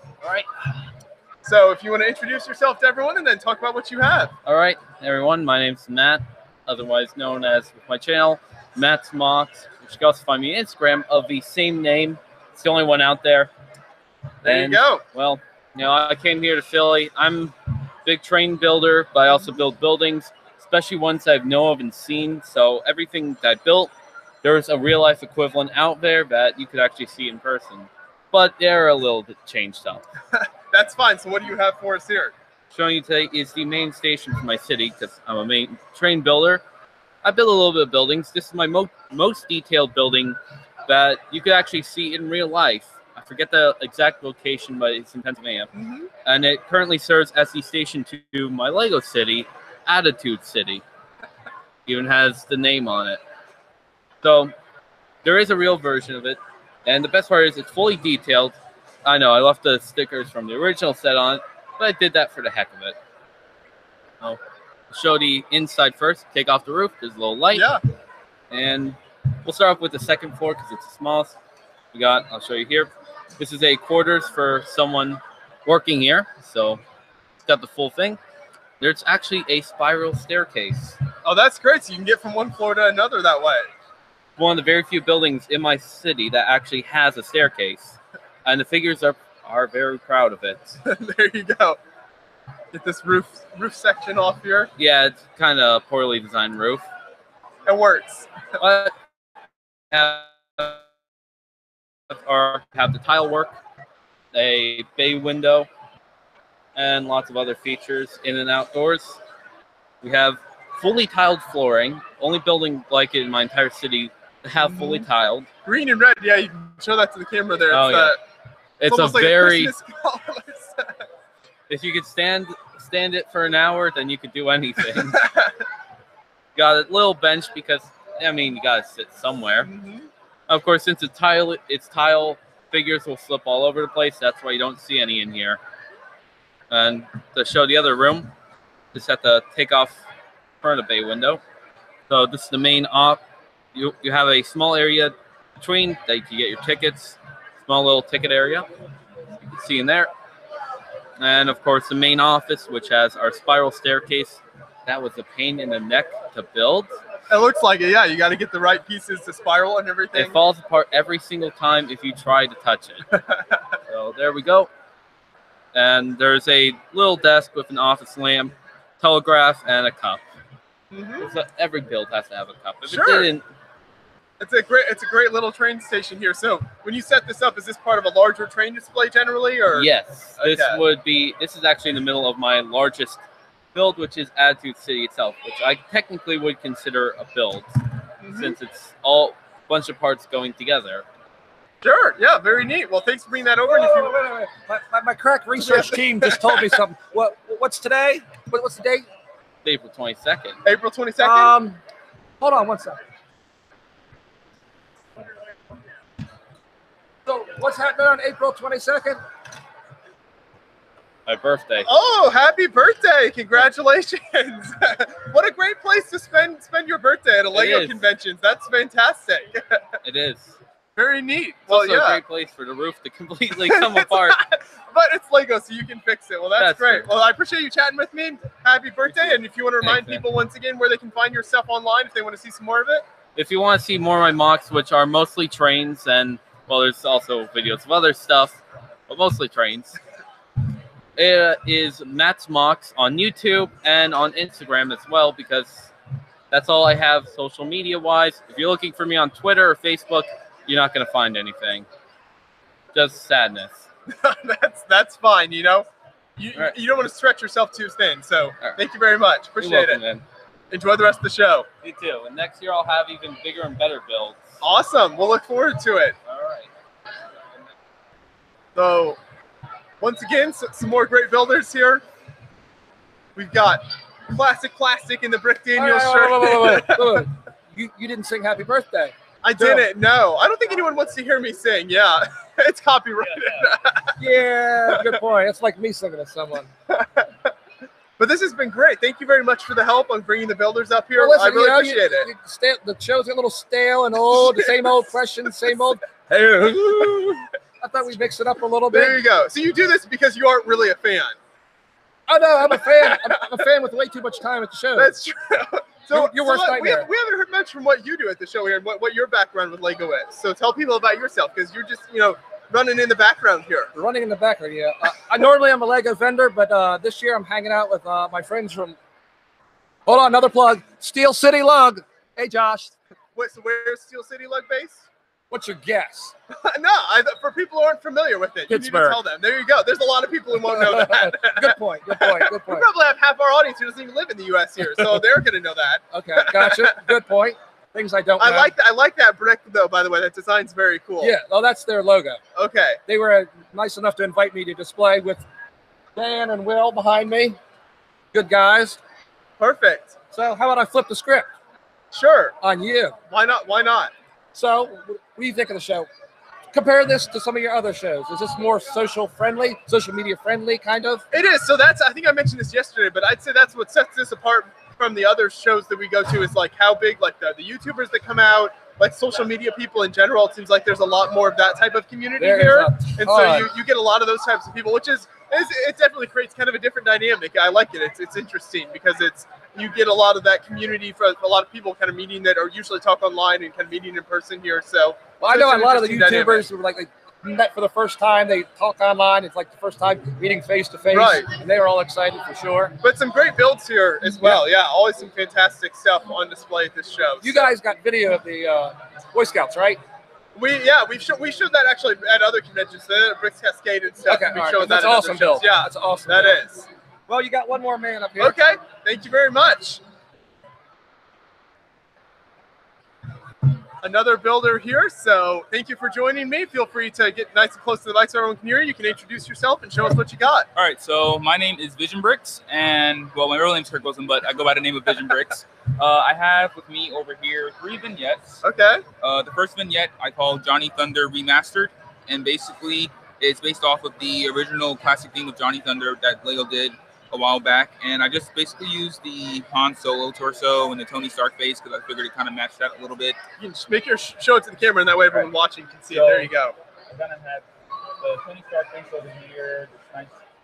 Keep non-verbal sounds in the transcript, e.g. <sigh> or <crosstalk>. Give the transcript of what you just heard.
All right. So if you want to introduce yourself to everyone and then talk about what you have. All right, everyone. My name's Matt, otherwise known as with my channel, Matt's Mocks, which you can also find me on Instagram of the same name. It's the only one out there. There And, you go. Well, you know, I came here to Philly. I'm a big train builder, but I also build buildings, especially ones I've know of and seen. So everything that I built, there's a real life equivalent out there that you could actually see in person. But they're a little bit changed up. <laughs> That's fine. So what do you have for us here? showing you today is the main station for my city because I'm a main train builder. I build a little bit of buildings. This is my mo- most detailed building that you could actually see in real life. I forget the exact location, but it's in Pennsylvania. Mhm. And it currently serves as the station to my Lego city, Attitude City. <laughs> Even has the name on it. So there is a real version of it. And the best part is it's fully detailed. I know I left the stickers from the original set on it, but I did that for the heck of it. I'll show the inside first. Take off the roof. There's a little light. Yeah. And we'll start off with the second floor because it's the smallest. We got, I'll show you here. This is a quarters for someone working here. So it's got the full thing. There's actually a spiral staircase. Oh, that's great. So you can get from one floor to another that way. One of the very few buildings in my city that actually has a staircase. And the figures are, are very proud of it. <laughs> there you go. Get this roof roof section off here. Yeah, it's kind of a poorly designed roof. It works. <laughs> but have or have the tile work, a bay window, and lots of other features in and outdoors. We have fully tiled flooring. Only building like it in my entire city have fully tiled. Green and red. Yeah, you can show that to the camera there. Oh, it's, yeah. uh, It's, a like very colors. if you could stand stand it for an hour, then you could do anything. <laughs> got a little bench because I mean you gotta sit somewhere. Mhm. Of course, since it's tile, it's tile figures will slip all over the place. That's why you don't see any in here. And to show the other room, just have to take off front of bay window. So this is the main op. You you have a small area between that you can get your tickets. Small little ticket area. You can see in there. And of course, the main office, which has our spiral staircase. That was a pain in the neck to build. It looks like it. Yeah, you got to get the right pieces to spiral and everything. It falls apart every single time if you try to touch it. <laughs> so there we go. And there's a little desk with an office lamp, telegraph, and a cup. Mhm. So every build has to have a cup. If Sure. it didn't, It's a great. It's a great little train station here. So when you set this up, is this part of a larger train display generally, or yes, this would be. This is actually in the middle of my largest build, which is Attitude City itself, which I technically would consider a build, Mhm. since it's all bunch of parts going together. Sure. Yeah. Very neat. Well, thanks for bringing that over. And if you, wait, wait, wait. My, my, my crack research <laughs> team just told me something. What what's today? What, what's the date? April twenty second. April twenty second. Um, hold on one second. What's happening on April twenty second? my birthday. Oh, happy birthday! Congratulations! <laughs> what a great place to spend spend your birthday at a Lego convention. That's fantastic. <laughs> It is. Very neat. It's Well, also yeah, a great place for the roof to <laughs> completely come apart. but it's Lego, so you can fix it. Well, that's, That's great. true. Well, I appreciate you chatting with me. Happy birthday! And if you want to remind Thanks, man. people once again where they can find your stuff online, if they want to see some more of it. If you want to see more of my MOCs, which are mostly trains, and well, there's also videos of other stuff, but mostly trains. It is Matt's Mocks on YouTube and on Instagram as well, because that's all I have social media wise. If you're looking for me on Twitter or Facebook, you're not going to find anything. Just sadness. <laughs> that's that's fine. You know, you right. you don't want to stretch yourself too thin. So right. thank you very much. Appreciate welcome, it. man. Enjoy the rest of the show. You too. And next year I'll have even bigger and better builds. Awesome. We'll look forward to it. All right. So, once again, so, some more great builders here. We've got classic plastic in the Brick Daniels Wait, shirt. wait, wait, wait. You, you didn't sing happy birthday. I didn't. No, I don't think anyone wants to hear me sing. Yeah, <laughs> it's copyrighted. Yeah, good point. It's like me singing to someone. <laughs> But this has been great. Thank you very much for the help on bringing the builders up here. Well, listen, I really you know, you- appreciate it. you stale- the show's a little stale and old. The same old questions, <laughs> same old. Hey, <laughs> I thought we'd mix it up a little bit. There you go. So you do this because you aren't really a fan. Oh no, I'm a fan. I'm, I'm a fan with way too much time at the show. That's true. <laughs> So, Your- your worst so, we, nightmare. we haven't heard much from what you do at the show here and what, what your background with Lego is. So tell people about yourself because you're just, you know, running in the background here. running in the background. Yeah, uh, I normally I'm a Lego vendor, but uh, this year I'm hanging out with uh, my friends from. Hold on, another plug. Steel City Lug. Hey, Josh, Wait, so where's Steel City Lug Base? what's your guess? <laughs> no, I, for people who aren't familiar with it, you need to tell them. There you go. There's a lot of people who won't know that. <laughs> good point. Good point. Good point. we probably have half our audience who doesn't even live in the U.S. here, so they're going to know that. Okay, gotcha. Good point. Things I don't. I know. like that. I like that brick though. By the way, that design's very cool. Yeah, well, that's their logo. Okay. They were uh, nice enough to invite me to display with Dan and Will behind me. Good guys. Perfect. So, how about I flip the script Sure. on you? Why not? Why not? So, what do you think of the show? Compare this to some of your other shows. Is this more social friendly, social media friendly, kind of? It is. So that's. I think I mentioned this yesterday, but I'd say that's what sets this apart from the other shows that we go to. Is like how big, like the, the YouTubers that come out, like social media people in general. It seems like there's a lot more of that type of community There here, and so you, you get a lot of those types of people, which is, is it definitely creates kind of a different dynamic. I like it. It's it's interesting because it's you get a lot of that community for a lot of people kind of meeting that are usually talk online and kind of meeting in person here. So Well, I know a lot of the interesting dynamic. YouTubers who were like they met for the first time. They talk online. It's like the first time meeting face to face. Right. And they were all excited for sure. But some great builds here as well. Yeah, always some fantastic stuff on display at this show. You So- guys got video of the uh, Boy Scouts, right? We yeah we showed we showed that actually at other conventions, at Bricks Cascade and stuff. Okay, we right. showed That's that at awesome. Bill. Yeah, That's awesome. that Bill. is. Well, you got one more man up here. Okay, thank you very much. Another builder here, so thank you for joining me. Feel free to get nice and close to the mic so everyone can hear you. You can introduce yourself and show us what you got. All right, so my name is Vision Bricks, and well, my real name's Kirk Wilson, but I go by the name of Vision Bricks. <laughs> Uh, I have with me over here three vignettes. Okay. Uh, the first vignette I call Johnny Thunder Remastered, and basically it's based off of the original classic theme of Johnny Thunder that Lego did a while back, and I just basically used the Han Solo torso and the Tony Stark face because I figured it kind of matched that a little bit. You can make your show it to the camera, and that way everyone watching can see it. There you go. I kind of have the Tony Stark face over here, this nice